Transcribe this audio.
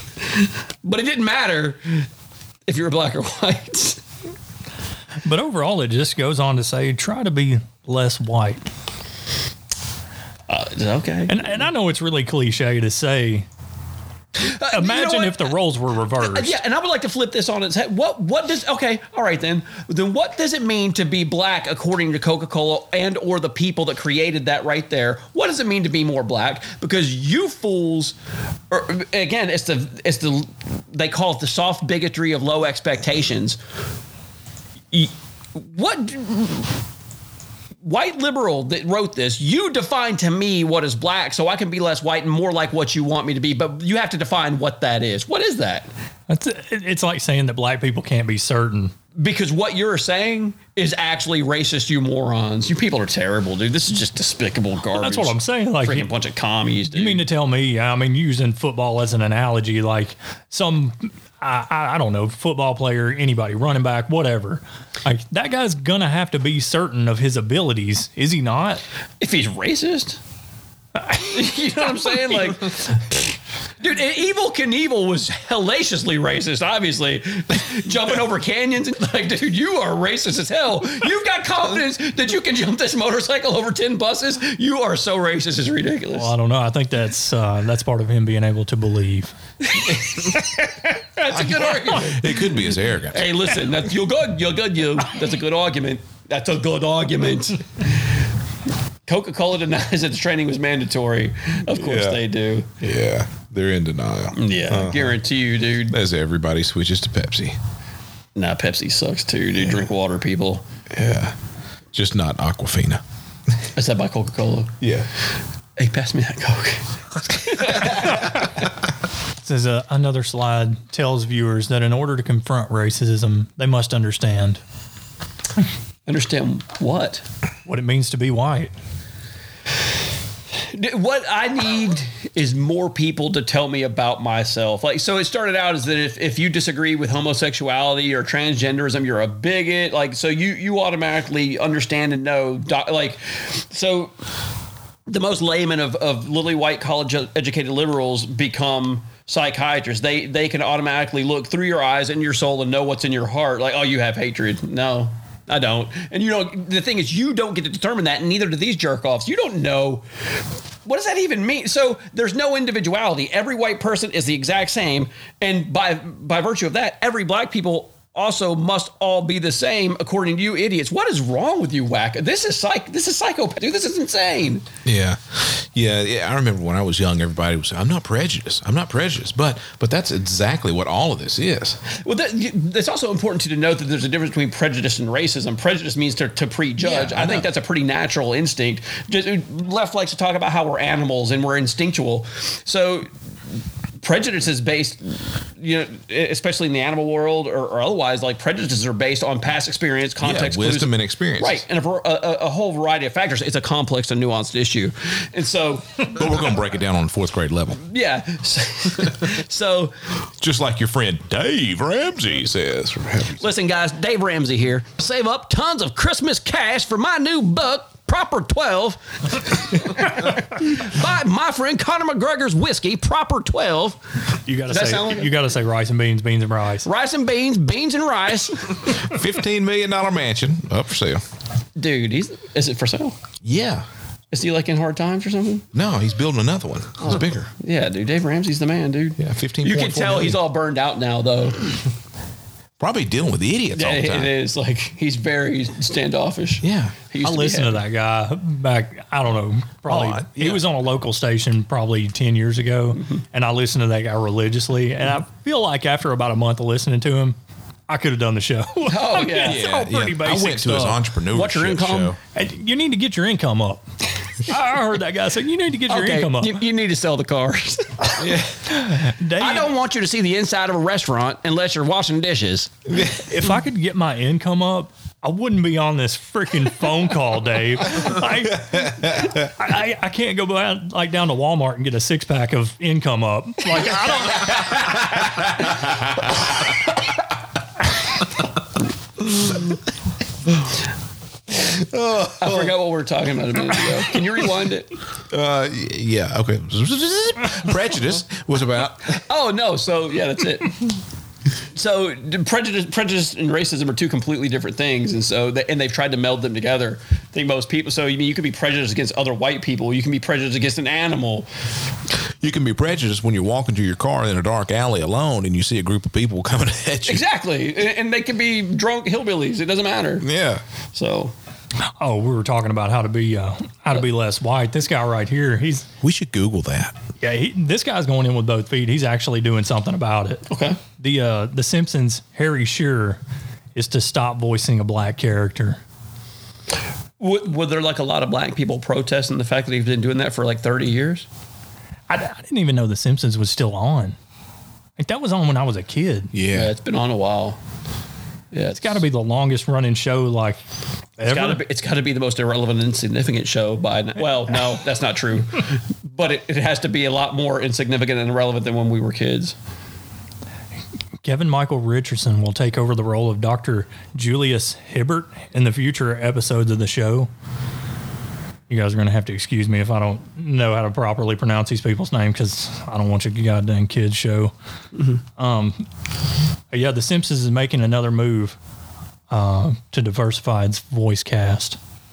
but it didn't matter if you were black or white. But overall, it just goes on to say try to be less white. Uh, okay. And and I know it's really cliche to say. Imagine what? if the roles were reversed. Uh, yeah, and I would like to flip this on its head. What what does okay, all right then. Then what does it mean to be black according to Coca-Cola and or the people that created that right there? What does it mean to be more black? Because you fools or again, it's the it's the they call it the soft bigotry of low expectations. What white liberal that wrote this, you define to me what is black so I can be less white and more like what you want me to be, but you have to define what that is. What is that? It's, it's like saying that black people can't be certain. Because what you're saying is actually racist, you morons. You people are terrible, dude. This is just despicable garbage. That's what I'm saying. Like freaking bunch of commies, dude. You mean to tell me? I mean, using football as an analogy, like some, I, I, I don't know, football player, anybody, running back, whatever. Like that guy's gonna have to be certain of his abilities, is he not? If he's racist, you know what I'm saying? Like, dude, Evel Knievel was hellaciously racist. Obviously, jumping over canyons. Like, dude, you are racist as hell. You've got confidence that you can jump this motorcycle over ten buses. You are so racist. It's ridiculous. Well, I don't know. I think that's uh, that's part of him being able to believe. That's a good argument. It could be his arrogance. Hey, listen, that's you're good. You're good. You. That's a good argument. That's a good argument. Coca Cola denies that the training was mandatory. Of course Yeah. they do. Yeah, they're in denial. Yeah, guarantee you, dude. As everybody switches to Pepsi. Nah, Pepsi sucks too, dude. Drink water, people. Yeah, just not Aquafina. Is that by Coca Cola? Yeah. Hey, pass me that Coke. Says uh, another slide tells viewers that in order to confront racism, they must understand. Understand what? What it means to be white. What I need is more people to tell me about myself. Like, so it started out as that if, if you disagree with homosexuality or transgenderism, you're a bigot. Like, so you you automatically understand and know. Like, so the most layman of, of lily white college educated liberals become psychiatrists. They they can automatically look through your eyes and your soul and know what's in your heart. Like, oh, you have hatred. No. I don't. And you know, the thing is you don't get to determine that, and neither do these jerk offs. You don't know what does that even mean? So there's no individuality. Every white person is the exact same, and by by virtue of that, every black people also must all be the same according to you idiots. What is wrong with you, whack? This is psych. This is psychopath. Dude, this is insane. Yeah, yeah, yeah. I remember when I was young, everybody was, "I'm not prejudiced. I'm not prejudiced." But, but that's exactly what all of this is. Well, that, it's also important to note that there's a difference between prejudice and racism. Prejudice means to, to prejudge. Yeah, I I, think that's a pretty natural instinct. Just, uh, left likes to talk about how we're animals and we're instinctual. So prejudice is based, you know, especially in the animal world or, or otherwise, like prejudices are based on past experience, context, wisdom clues. and experience. Right. And a, a, a- whole variety of factors. It's a complex and nuanced issue. And so, But we're going to break it down on fourth grade level, yeah. So, just like your friend Dave Ramsey says. Listen, guys, Dave Ramsey here. Save up tons of Christmas cash for my new book, Proper 12. Buy my friend Conor McGregor's whiskey, Proper 12. You gotta Does that say sound like you gotta say rice and beans, beans and rice. Rice and beans, beans and rice. Fifteen million dollar mansion up for sale. Dude, he's is it for sale? Yeah. Is he like in hard times or something? No, he's building another one. It's Oh. bigger. Yeah, dude. Dave Ramsey's the man, dude. Yeah, fifteen. You can tell he's all burned out now, though. Probably dealing with idiots Yeah, all the time. it is. Like he's very standoffish. Yeah. He used I to listened to that guy back. I don't know. Probably Oh, I- he was on a local station probably ten years ago, Mm-hmm. and I listened to that guy religiously. And I feel like after about a month of listening to him, I could have done the show. Oh I yeah. it's all pretty I basic went to his stuff. entrepreneurship What's your income? show. Hey, you need to get your income up. I heard that guy say you need to get your income up. you, you need to sell the cars. Dave, I don't want you to see the inside of a restaurant unless you're washing dishes. if I could get my income up, I wouldn't be on this freaking phone call, Dave. I, I, I can't go down, like down to Walmart and get a six pack of income up. Like I I forgot what we were talking about a minute ago. Can you rewind it? Uh, yeah. Okay. Prejudice was about. Oh no! So yeah, that's it. So prejudice, prejudice, and racism are two completely different things, and so they, and they've tried to meld them together. I think most people. So you mean you could be prejudiced against other white people. You can be prejudiced against an animal. You can be prejudiced when you're walking to your car in a dark alley alone and you see a group of people coming at you. Exactly, and, and they can be drunk hillbillies. It doesn't matter. Yeah. So Oh, we were talking about how to be uh, how to be less white. This guy right here, he's We should Google that. yeah, he, this guy's going in with both feet. He's actually doing something about it. okay, The uh, the Simpsons Harry Shearer is to stop voicing a black character. Would, were there like a lot of black people protesting the fact that he's been doing that for like thirty years? I, I didn't even know the Simpsons was still on. Like that was on when I was a kid. Yeah, it's been on a while. Yeah, It's got to be the longest running show like It's ever. got to be. It's got to be the most irrelevant, and insignificant show by. n- Well, no, that's not true. but it, it has to be a lot more insignificant and irrelevant than when we were kids. Kevin Michael Richardson will take over the role of Dr. Julius Hibbert in the future episodes of the show. You guys are going to have to excuse me if I don't know how to properly pronounce these people's names because I don't want your goddamn kids show. Um, yeah, The Simpsons is making another move uh, to diversify its voice cast.